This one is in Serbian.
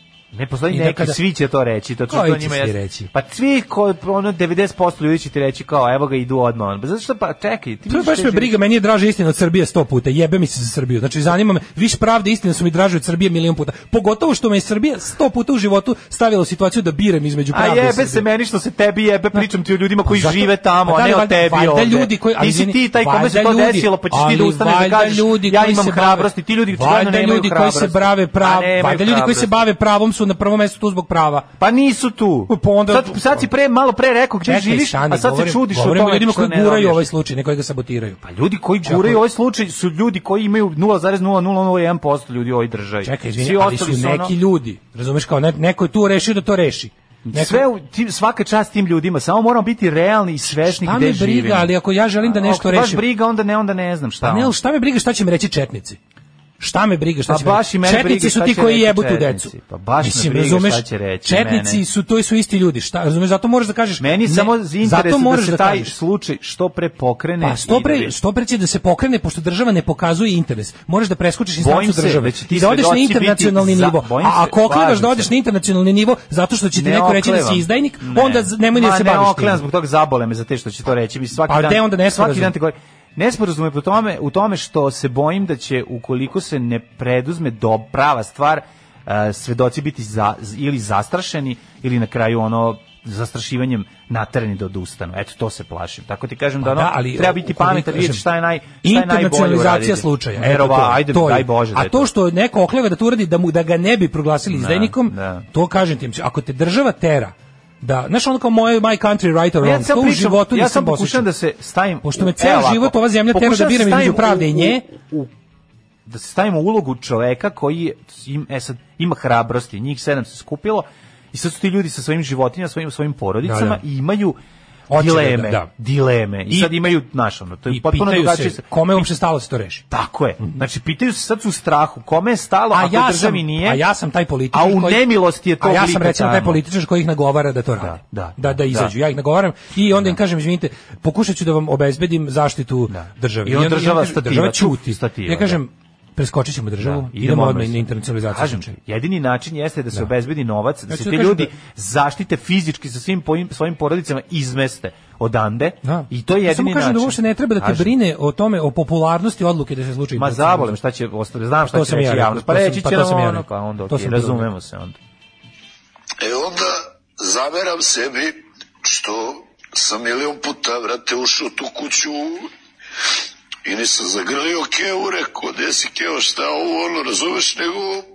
Ne postoji I da neki, kada- svi će to reći, to Koji što će njima svi jasno. reći? Pa svi ko ono 90% ljudi će ti reći kao evo ga idu odmah. on. Pa zato što pa čekaj, ti To je misliš baš da me će- briga, meni je draža istina od Srbije sto puta, jebe mi se za Srbiju. Znači, zanima me, više pravde i istine su mi draže od Srbije milion puta. Pogotovo što me je Srbija sto puta u životu stavila u situaciju da biram između A pravde i jebe Srbije. se meni što se tebi jebe, pričam ti o ljudima koji Zato- žive tamo, Pa da a li ne o valjda- tebi valjda ovde. ljudi koji- ali Nisi izvini, ti taj kome se valjda to ljudi- desilo, pa ćeš ti da ali ustaneš da valjda kažeš ljudi ja koji imam se bave- hrabrosti, ti ljudi očigledno valjda nemaju ljudi koji se hrabrosti. brave A prav, nemaju valjda ljudi koji se hrabrosti. bave pravom su na prvom mestu tu zbog prava. Pa nisu tu. Pa onda- sad, sad si pre, malo pre rekao gdje živiš, stani, a sad govorim- se čudiš o govorim tome ljudima što koji ne guraju dobiješ. ovaj slučaj, ne koji ga sabotiraju. Pa ljudi koji guraju ovaj slučaj su ljudi koji imaju 0,0001% ljudi u ovoj državi. Čekaj, Svi izvini, ali su ostali neki ono- ljudi, razumeš kao, ne- neko je tu rešio da to reši. Neko- Sve u, tim, svaka čast tim ljudima, samo moramo biti realni i svesni Šta gde Pa me briga, živimo. ali ako ja želim da A, nešto ako te Baš rešim- briga, onda ne, onda ne znam šta. ono. Pa ne, onda. ali šta me briga šta će mi reći četnici? Šta me briga šta Pa će baš i mene Četnici briga su šta ti će koji reći jebu tu četnici. decu. Pa baš me briga šta će reći Četnici mene. su to su isti ljudi. Šta, razumeš, zato moraš da kažeš. Meni ne, samo zato interesuje da moraš se da taj kažeš. slučaj što pre pokrene. Pa što pre, što pre će da se pokrene, pošto država ne pokazuje interes. Moraš da preskočiš instancu se države. da će ti I da odeš na svedoci biti internacionalni za- nivo. bojim A se, ako oklevaš slažem da odeš se. na internacionalni nivo, zato što će ti Ne neko reći da oklevam. si izdajnik, Ne. onda z- nemoj ni Ma da se ne baviš oklevam tim. zbog toga zabole me za te što će to reći. Mi svaki Pa gde dan, onda nesporazum? Svaki dan te govorim. Nesporazum je po tome, u tome što se bojim da će, ukoliko se ne preduzme do prava stvar, eh, svedoci biti za, ili zastrašeni ili na kraju ono zastrašivanjem naterani da odustanu. Eto, to se plašim. Tako ti kažem da, ono, Pa da, ali treba biti ukoliko, pametan, vidjeti kažem, šta je, naj, šta je najbolje internacionalizacija uraditi. slučaja. eto Verova, to je, ajde, to je. daj Bože. da A je to što neko okleva da to uradi da mu da ga ne bi proglasili izdajnikom, da. to kažem ti, ako te država tera da, znaš ono kao moje my country right or Pa wrong, sam to u pričam- životu ja nisam sam osjećao. pokušavam da se stavim Pošto u- me ceo evo E, ovako, život ova zemlja tera da pokušavam biram stavim između pravde i u- nje. u- u- da se stavim u ulogu čoveka koji je- im, e sad, ima hrabrosti njih sedam se skupilo i sad su ti ljudi sa svojim životinjama svojim svojim porodicama Da, da. i imaju Očigledno, dileme da. dileme i, I- sad imaju naš ono to je I potpuno pitaju drugačije se, kome uopšte stalo se to reši? tako je znači pitaju se sad su u strahu kome je stalo A ako ja, sam, državi nije a ja sam taj političar A u koji- nemilosti je to A ja sam oblika recimo taj tamo. političar koji ih nagovara da to rade. da, da, da. izađu. Ja ih nagovaram i onda im kažem izvinite, pokušat ću da vam obezbedim zaštitu Da. države. I onda onda- i država onda kaže, stativa, država tu ćuti. stativa, ja kažem preskočit ćemo državu, Da, idemo odmah sa- na internacionalizaciju. Kažem, slučaja. jedini način jeste da se znači. Da. obezbedi novac, da Ja se ću ti da kažem ljudi da- zaštite fizički sa svim pojim- svojim porodicama izmeste odande. Da. I to je Ja samo jedini kažem način. da uopšte ne treba da te Kažem. brine o tome, o popularnosti odluke da se slučaj. Ma zabolim šta će ostati, znam šta To će sam ja reći rekao, javnost. Pa to sam- reći pa će to nam sam ja ono, rekao. pa onda To okej, sam razumemo razumeo. se onda. E onda zameram sebi što sam milion puta vrate ušao u tu kuću i nisam zagrlio Keu, rekao, gde si Keo, šta ovo, ono, razumeš, nego